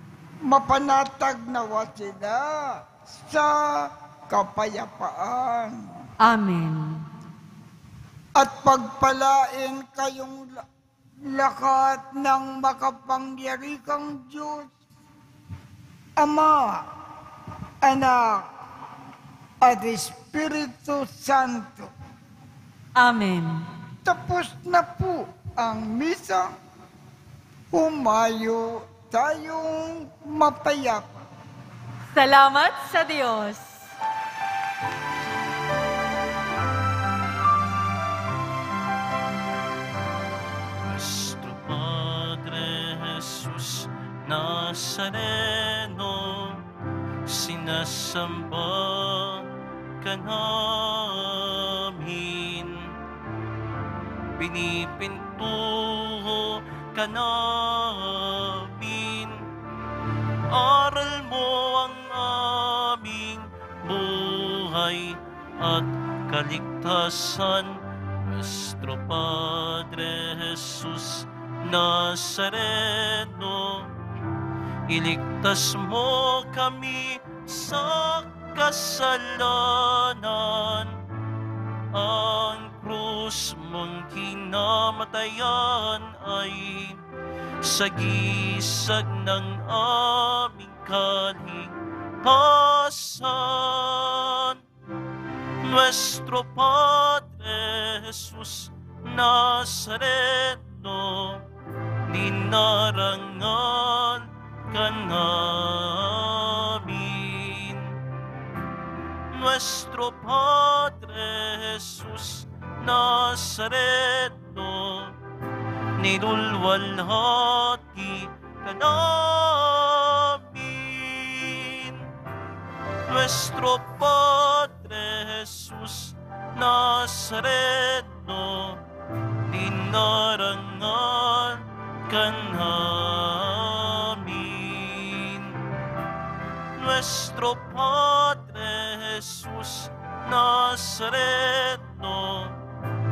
Mapanatag nawa sila sa kapayapaan. Amen. At pagpalain kayong la- lakat ng makapangyarikang Diyos, Ama, Anak, at Espiritu Santo. Amen. Tapos na po ang misa. Humayo tayong mapayapa. Salamat sa Diyos. Nuestro Padre Jesus Nazareno, sinasamba ka namin. Pinipintuho ka namin. Aral mo ang aming buhay at kaligtasan. Nuestro Padre Jesus Nazareno, iligtas mo kami sa kasalanan. Ang krus mong kinamatayan ay sagisag ng aming kaligtasan. Nuestro Padre Jesus Nazareno, dinarangan ka namin. Nuestro Padre Jesus Nazareno, nilulwalhati ka namin. Nuestro Padre Jesus Nazareno, dinarangan ka namin. Nuestro Padre Jesus Nazareno,